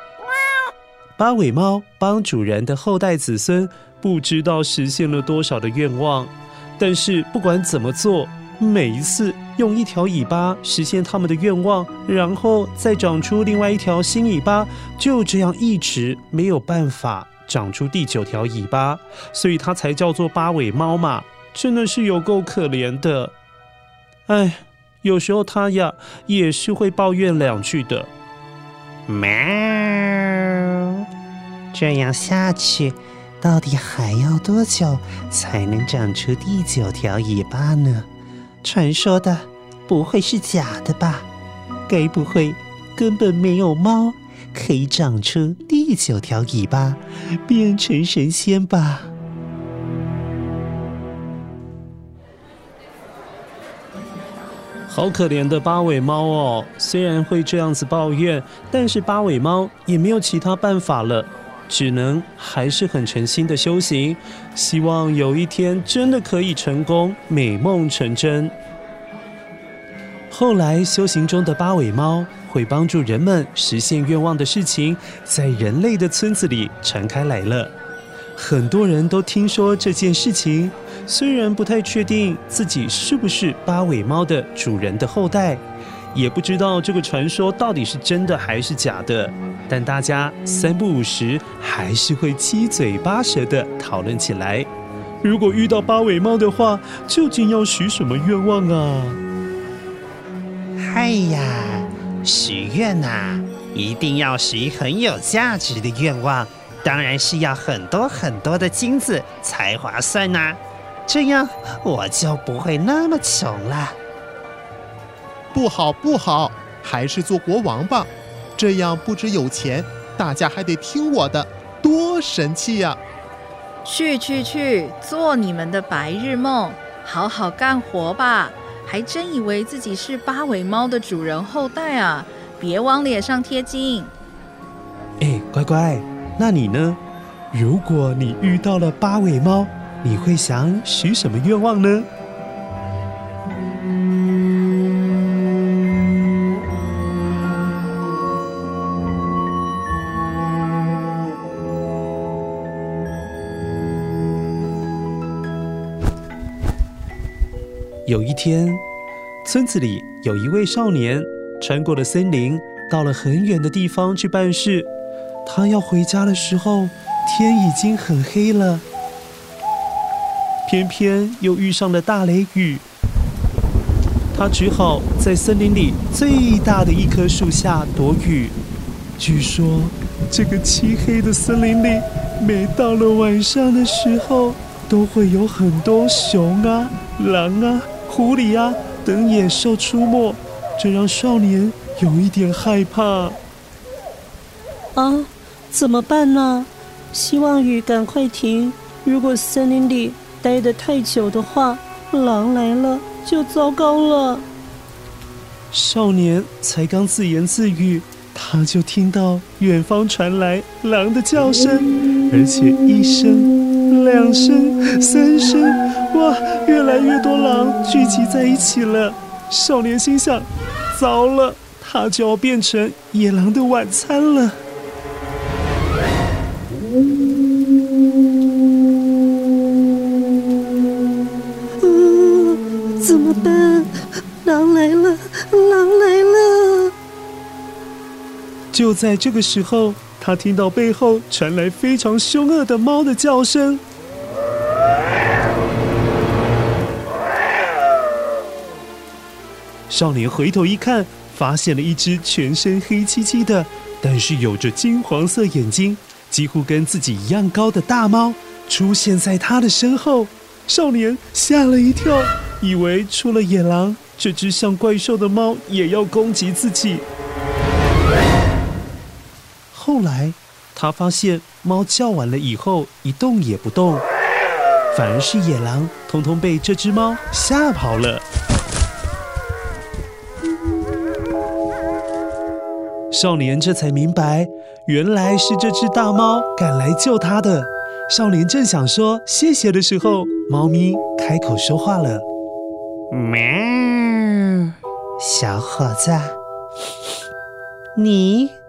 八尾猫帮主人的后代子孙不知道实现了多少的愿望，但是不管怎么做，每一次用一条尾巴实现他们的愿望，然后再长出另外一条新尾巴，就这样一直没有办法。长出第九条尾巴，所以它才叫做八尾猫嘛，真的是有够可怜的。哎，有时候它呀也是会抱怨两句的。喵，这样下去，到底还要多久才能长出第九条尾巴呢？传说的不会是假的吧？该不会根本没有猫？可以长出第九条尾巴，变成神仙吧？好可怜的八尾猫哦！虽然会这样子抱怨，但是八尾猫也没有其他办法了，只能还是很诚心的修行，希望有一天真的可以成功，美梦成真。后来修行中的八尾猫。会帮助人们实现愿望的事情，在人类的村子里传开来了。很多人都听说这件事情，虽然不太确定自己是不是八尾猫的主人的后代，也不知道这个传说到底是真的还是假的，但大家三不五时还是会七嘴八舌地讨论起来。如果遇到八尾猫的话，究竟要许什么愿望啊？嗨呀！许愿呐、一定要许很有价值的愿望，当然是要很多很多的金子才划算呐、这样我就不会那么穷了。不好不好，还是做国王吧，这样不只有钱，大家还得听我的，多神气呀、啊！去去去，做你们的白日梦，好好干活吧。还真以为自己是八尾猫的主人后代啊！别往脸上贴金。哎，乖乖，那你呢？如果你遇到了八尾猫，你会想许什么愿望呢？有一天，村子里有一位少年穿过了森林，到了很远的地方去办事。他要回家的时候，天已经很黑了，偏偏又遇上了大雷雨。他只好在森林里最大的一棵树下躲雨。据说，这个漆黑的森林里，每到了晚上的时候，都会有很多熊啊、狼啊。狐狸啊等野兽出没，这让少年有一点害怕。啊，怎么办呢？希望雨赶快停。如果森林里待得太久的话，狼来了就糟糕了。少年才刚自言自语，他就听到远方传来狼的叫声，而且一声、两声、三声。哇！越来越多狼聚集在一起了。少年心想：糟了，他就要变成野狼的晚餐了。嗯，怎么办？狼来了！狼来了！就在这个时候，他听到背后传来非常凶恶的猫的叫声。少年回头一看，发现了一只全身黑漆漆的，但是有着金黄色眼睛、几乎跟自己一样高的大猫出现在他的身后。少年吓了一跳，以为出了野狼，这只像怪兽的猫也要攻击自己。后来，他发现猫叫完了以后一动也不动，反而是野狼通通被这只猫吓跑了。少年这才明白，原来是这只大猫赶来救他的。少年正想说谢谢的时候，猫咪开口说话了：“喵，小伙子，你。”